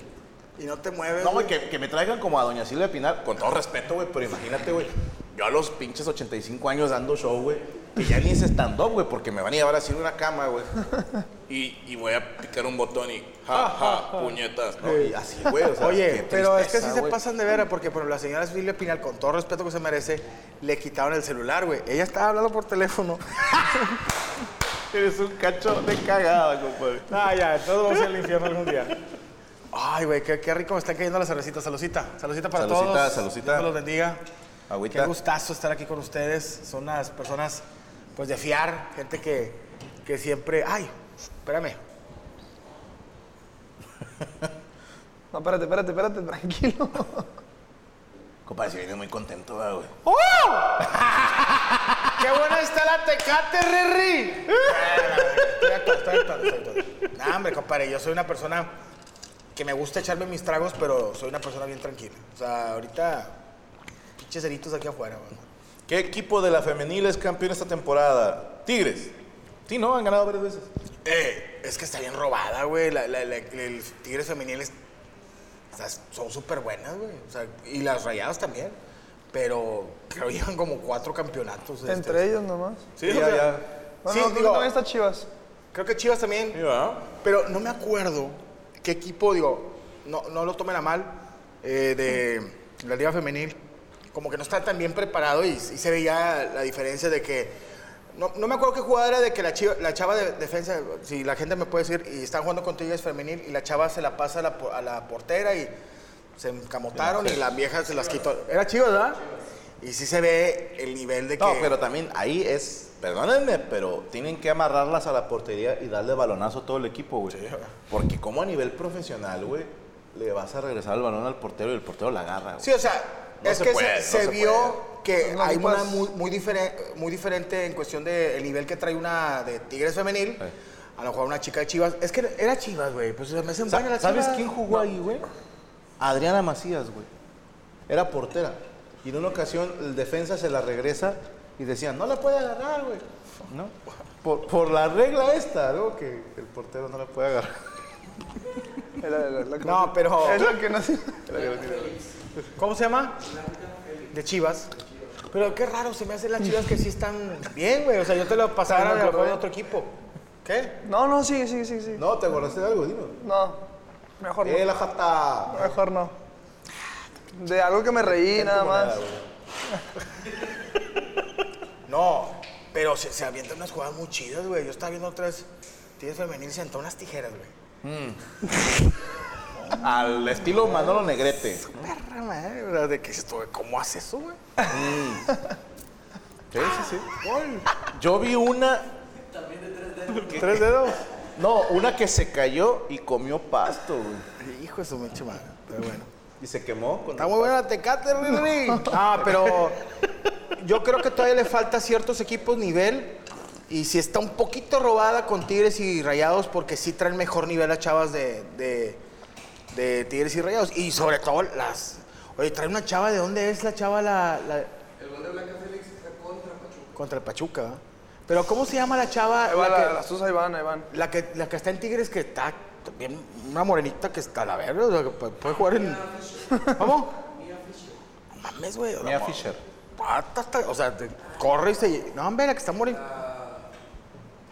y no te mueves. No, güey. güey, que, que me traigan como a Doña Silvia Pinar, con todo respeto, güey, pero imagínate, güey, yo a los pinches 85 años dando show, güey, que ya ni es stand-up, güey, porque me van a llevar así en una cama, güey, y, y voy a picar un botón y, ja, ja, puñetas, ¿no? Y así, güey, o sea, Eh, Oye, qué pero es que tristeza, sí se güey. pasan de vera, porque por ejemplo, la señora Silvia Pinal, con todo respeto que se merece, le quitaron el celular, güey. Ella estaba hablando por teléfono. Eres un cacho de cagada, compadre. Ah, ya, todos vamos a ir al infierno algún día. Ay, güey, qué, qué rico me están cayendo las cervecitas. Salucita, salucita para Salucita, todos. salucita. Dios me los bendiga. Agüita. Qué gustazo estar aquí con ustedes. Son unas personas, pues, de fiar. Gente que, que siempre... Ay, espérame. No, espérate, espérate, espérate, tranquilo. Compadre, si viene muy contento, güey. ¡Oh! ¡Qué buena está la Tecate, Riri! Estoy actuando, estoy actuando, estoy actuando. Nah, hombre, compadre, yo soy una persona que me gusta echarme mis tragos, pero soy una persona bien tranquila. O sea, ahorita, pinches ceritos aquí afuera, güey. ¿Qué equipo de la femenil es campeón esta temporada? Tigres. Sí, ¿no? Han ganado varias veces. Eh, es que está bien robada, güey. La, la- la- el Tigres femeniles son súper buenas, güey. O sea, y las rayadas también. pero creo que llevan como cuatro campeonatos. este, Entre ellos nomás. Sí, Ya, o sea, ya. Bueno, sí, creo que digo, también está Chivas. creo que Chivas también. Pero no me acuerdo qué equipo, digo, no, no lo tomen a mal, eh, de la Liga Femenil. Como que no está tan bien preparado y, y se veía la diferencia de que. No, no me acuerdo qué jugada era de que la, chiva- la chava de defensa, si la gente me puede decir, y están jugando con Tigres Femenil y la chava se la pasa a la, por- a la portera y se encamotaron y las viejas se las quitó. Era Chivas, ¿verdad? Y sí se ve el nivel de que. No, pero también ahí es, perdónenme, pero tienen que amarrarlas a la portería y darle balonazo a todo el equipo, güey. Porque como a nivel profesional, güey, le vas a regresar el balón al portero y el portero la agarra, güey. Sí, o sea, No es se que se- puede, no se, se vio que No, no hay ocupas- una muy, muy, difere- muy diferente en cuestión del nivel que trae una de Tigres femenil. Eh. A lo mejor una chica de Chivas. Es que era Chivas, güey. Pues se me hacen Sa- buenas las ¿Sabes Chivas. quién jugó ahí, güey? Adriana Macías, güey. Era portera. Y en una ocasión el defensa se la regresa y decían, no la puede agarrar, güey. ¿No? Por, por la regla esta, ¿no? Que el portero no la puede agarrar. Es la- la- la que No, se- pero- Es la que no se- ¿Cómo se llama? De Chivas. Pero qué raro, se me hacen las Chivas que sí están bien, güey. O sea, yo te lo pasara a No me lo mejor de acordé. otro equipo. ¿Qué? No, no, sigue, sigue, sigue, sigue. No, ¿te acordaste de algo? Dilo. No, mejor no. ¡Eh, la jata! Mejor no. De algo que me reí, nada más. No, pero se, se avientan unas jugadas muy chidas, güey. Yo estaba viendo otras Tigres femenil y se aventó unas tijeras, güey. Al estilo Manolo Negrete. Perra madre, ¿verdad? De que esto, güey, ¿cómo haces eso, güey? Sí, sí, sí. Yo vi una. ¿Tres dedos? No, una que se cayó y comió pasto, güey. Hijo de su pinche madre. Pero bueno. Y se quemó. Con Está muy buena la Tecate, Riri. Ah, pero yo creo que todavía le falta a ciertos equipos nivel. Y si está un poquito robada con Tigres y Rayados, porque sí traen mejor nivel a chavas de, de, de Tigres y Rayados. Y sobre todo las. Oye, trae una chava, ¿de dónde es la chava la. El gol de Blanca Félix contra el Pachuca. Contra el Pachuca. ¿eh? Pero ¿cómo se llama la chava? Ahí va, la que- la, la Susa, ahí van, ahí van. La que, la que está en Tigres que está también una morenita que está a la verga, o sea, que pu- puede jugar en. ¿Cómo? No mames, güey. Mia no, Fisher. pata hasta- ah, o sea, te- corre y se. No, hombre, la que está morenita.